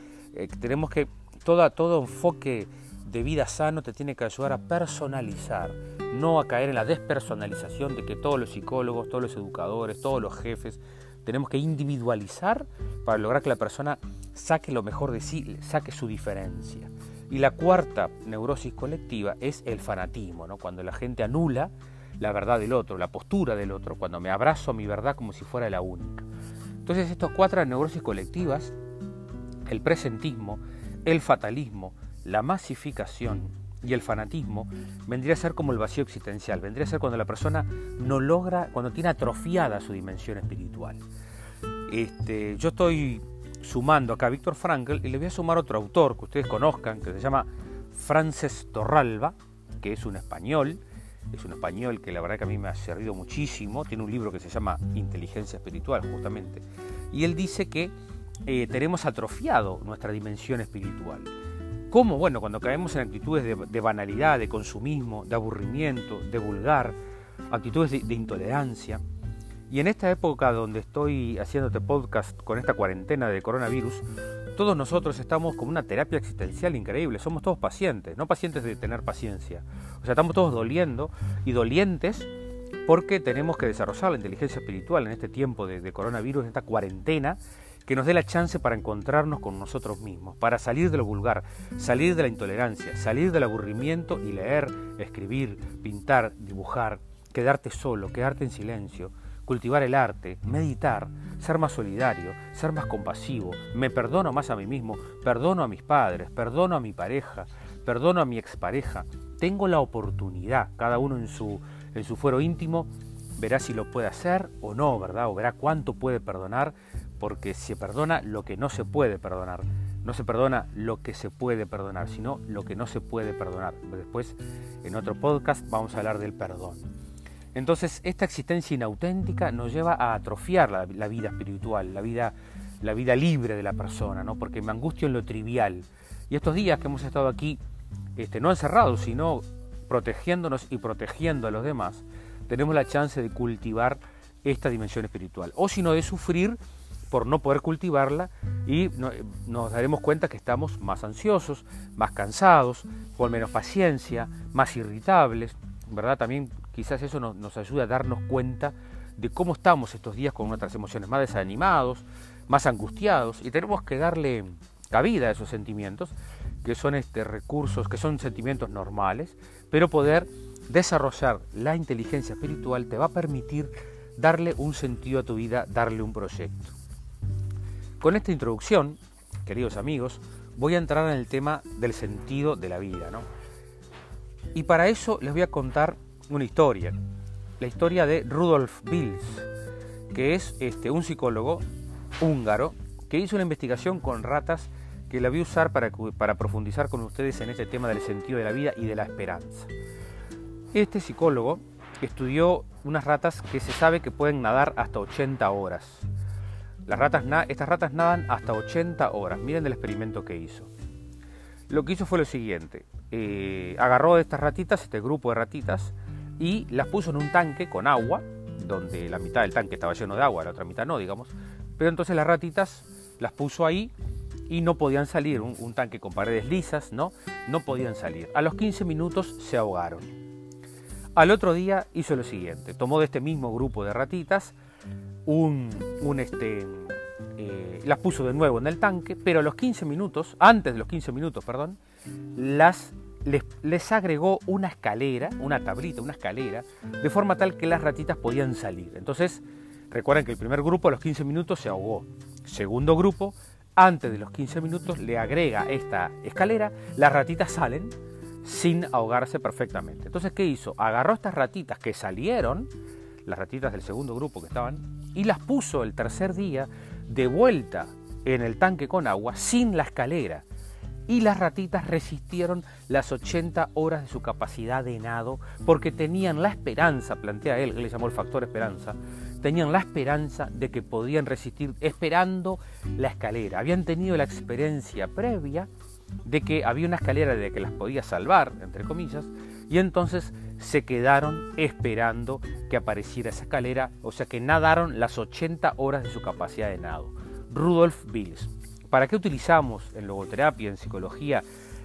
Eh, tenemos que, toda, todo enfoque de vida sano te tiene que ayudar a personalizar, no a caer en la despersonalización de que todos los psicólogos, todos los educadores, todos los jefes, tenemos que individualizar para lograr que la persona saque lo mejor de sí, saque su diferencia. Y la cuarta neurosis colectiva es el fanatismo, ¿no? cuando la gente anula la verdad del otro, la postura del otro, cuando me abrazo a mi verdad como si fuera la única. Entonces estas cuatro neurosis colectivas, el presentismo, el fatalismo, la masificación y el fanatismo vendría a ser como el vacío existencial, vendría a ser cuando la persona no logra, cuando tiene atrofiada su dimensión espiritual. Este, yo estoy sumando acá a Víctor Frankl y le voy a sumar otro autor que ustedes conozcan, que se llama Frances Torralba, que es un español, es un español que la verdad que a mí me ha servido muchísimo, tiene un libro que se llama Inteligencia Espiritual justamente, y él dice que eh, tenemos atrofiado nuestra dimensión espiritual. ¿Cómo? Bueno, cuando caemos en actitudes de, banalidad, de consumismo, de aburrimiento, de vulgar, actitudes de, intolerancia. Y en esta época donde estoy haciendo este podcast con esta cuarentena de coronavirus, todos nosotros estamos con una terapia existencial increíble, somos todos pacientes, no pacientes de tener paciencia. O sea, estamos todos doliendo y dolientes porque tenemos que desarrollar la inteligencia espiritual en este tiempo de, de coronavirus, en esta cuarentena, que nos dé la chance para encontrarnos con nosotros mismos, para salir de lo vulgar, salir de la intolerancia, salir del aburrimiento y leer, escribir, pintar, dibujar, quedarte solo, quedarte en silencio, cultivar el arte, meditar, ser más solidario, ser más compasivo, me perdono más a mí mismo, perdono a mis padres, perdono a mi pareja, perdono a mi expareja. Tengo la oportunidad, cada uno en su, en su fuero íntimo, verá si lo puede hacer o no, ¿verdad? O verá cuánto puede perdonar porque se perdona lo que no se puede perdonar. No se perdona lo que se puede perdonar, sino lo que no se puede perdonar. Después, en otro podcast, vamos a hablar del perdón. Entonces, esta existencia inauténtica nos lleva a atrofiar la, vida espiritual, la vida, la vida libre de la persona, ¿no? porque me angustio en lo trivial. Y estos días que hemos estado aquí, este, no encerrados, sino protegiéndonos y protegiendo a los demás, tenemos la chance de cultivar esta dimensión espiritual. O si no, de sufrir por no poder cultivarla y nos daremos cuenta que estamos más ansiosos, más cansados, con menos paciencia, más irritables, ¿verdad? También quizás eso nos, ayuda a darnos cuenta de cómo estamos estos días con nuestras emociones, más desanimados, más angustiados y tenemos que darle cabida a esos sentimientos que son este recursos, que son sentimientos normales, pero poder desarrollar la inteligencia espiritual te va a permitir darle un sentido a tu vida, darle un proyecto. Con esta introducción, queridos amigos, voy a entrar en el tema del sentido de la vida. ¿no? Y para eso les voy a contar una historia, la historia de Rudolf Bills, que es este, un psicólogo húngaro que hizo una investigación con ratas que la voy a usar para, para profundizar con ustedes en este tema del sentido de la vida y de la esperanza. Este psicólogo estudió unas ratas que se sabe que pueden nadar hasta 80 horas ratas estas ratas nadan hasta 80 horas. Miren el experimento que hizo. Lo que hizo fue lo siguiente. Eh, agarró estas ratitas, este grupo de ratitas, y las puso en un tanque con agua, donde la mitad del tanque estaba lleno de agua, la otra mitad no, digamos. Pero entonces las ratitas las puso ahí y no podían salir. Un, tanque con paredes lisas, ¿no? No podían salir. A los 15 minutos se ahogaron. Al otro día hizo lo siguiente. Tomó de este mismo grupo de ratitas, un, un este, eh, las puso de nuevo en el tanque, pero a los 15 minutos, antes de los 15 minutos, perdón, las, les, agregó una escalera, una tablita, una escalera, de forma tal que las ratitas podían salir. Entonces, recuerden que el primer grupo a los 15 minutos se ahogó. Segundo grupo, antes de los 15 minutos, le agrega esta escalera, las ratitas salen sin ahogarse perfectamente. Entonces, ¿qué hizo? Agarró estas ratitas que salieron, las ratitas del segundo grupo que estaban, y las puso el tercer día de vuelta en el tanque con agua sin la escalera. Y las ratitas resistieron las 80 horas de su capacidad de nado porque tenían la esperanza, plantea él, que le llamó el factor esperanza, tenían la esperanza de que podían resistir esperando la escalera. Habían tenido la experiencia previa de que había una escalera de que las podía salvar, entre comillas, y entonces se quedaron esperando que apareciera esa escalera, o sea que nadaron las 80 horas de su capacidad de nado. Rudolf Bills. ¿Para qué utilizamos en logoterapia, en psicología,